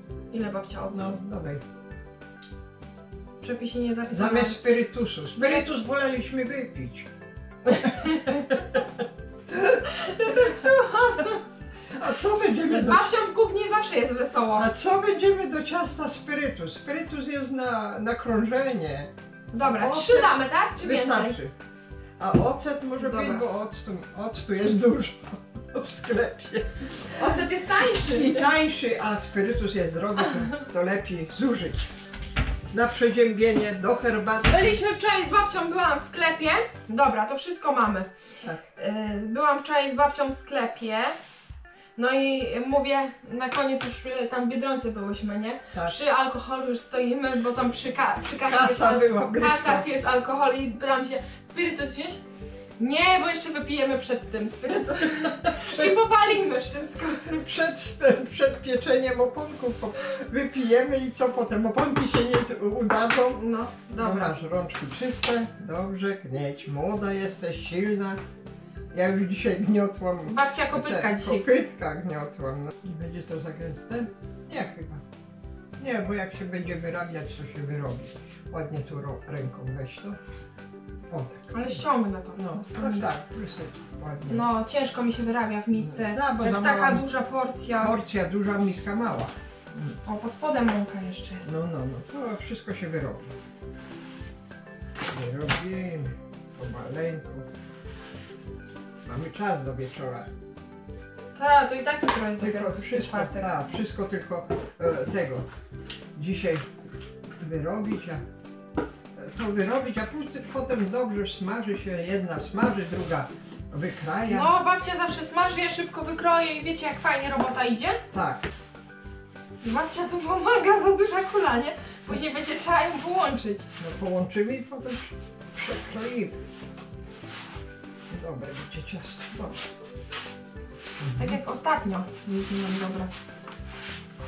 Ile babcia octu? No, dawaj. W przepisie nie zapisałam. Zamiast spirytusu. Spirytus woleliśmy wypić. A co będziemy Z do, babcią w kuchni zawsze jest wesoło. a co będziemy do ciasta spirytus? Spirytus jest na, na krążenie. Dobra, Ocet trzy damy, tak? Czy więcej? Wystarczy. A ocet może Dobra. być, bo octu, octu jest dużo w sklepie. Ocet jest tańszy. I tańszy, a spirytus jest drogi, to, to lepiej zużyć. Na przeziębienie, do herbaty. Byliśmy wczoraj z babcią, byłam w sklepie. Dobra, to wszystko mamy. Tak. Yy, Byłam wczoraj z babcią w sklepie. No i mówię, na koniec już yy, tam w Biedronce byłyśmy, nie? Tak. Przy alkoholu już stoimy, bo tam przy, ka przy kasach, jest, Kasa była kasach jest alkohol i pytam się, spirytus wziąć? Nie, bo jeszcze wypijemy przed tym spirytus. I popalimy wszystko. Przed, przed pieczeniem oponków po- wypijemy i co potem? Oponki się nie udadzą. No, No dobra. masz rączki czyste, dobrze, gnieć. Młoda jesteś, silna. Ja już dzisiaj gniotłam. Babcia kopytka te dzisiaj. Kopytka gniotłam. No. I będzie to za gęste? Nie chyba. Nie, bo jak się będzie wyrabiać, to się wyrobi. Ładnie tu ręką weź to. O tak. Ale ściągnę to. No, tak, tak, ładnie. No, ciężko mi się wyrabia w misce. Da, bo Jak taka duża porcja. Porcja duża, miska mała. O, pod spodem mąka jeszcze jest. No, no, no, to wszystko się wyrobi. Wyrobimy pomaleńku. Mamy czas do wieczora. Tak, to i tak jutro jest Tylko wszystko, czwartek. tak, wszystko tylko e, tego. Dzisiaj wyrobić, a to wyrobić, a później potem dobrze smaży się. Jedna smaży, druga wykraja. No, babcia zawsze smaży, ja szybko wykroję i wiecie jak fajnie robota idzie? Tak, I babcia tu pomaga za duża kula, nie? Później będzie trzeba ją połączyć. no połączymy i potem przekroimy. Dobre będzie ciasto. Dobre. Tak jak ostatnio. Będzie nam dobre.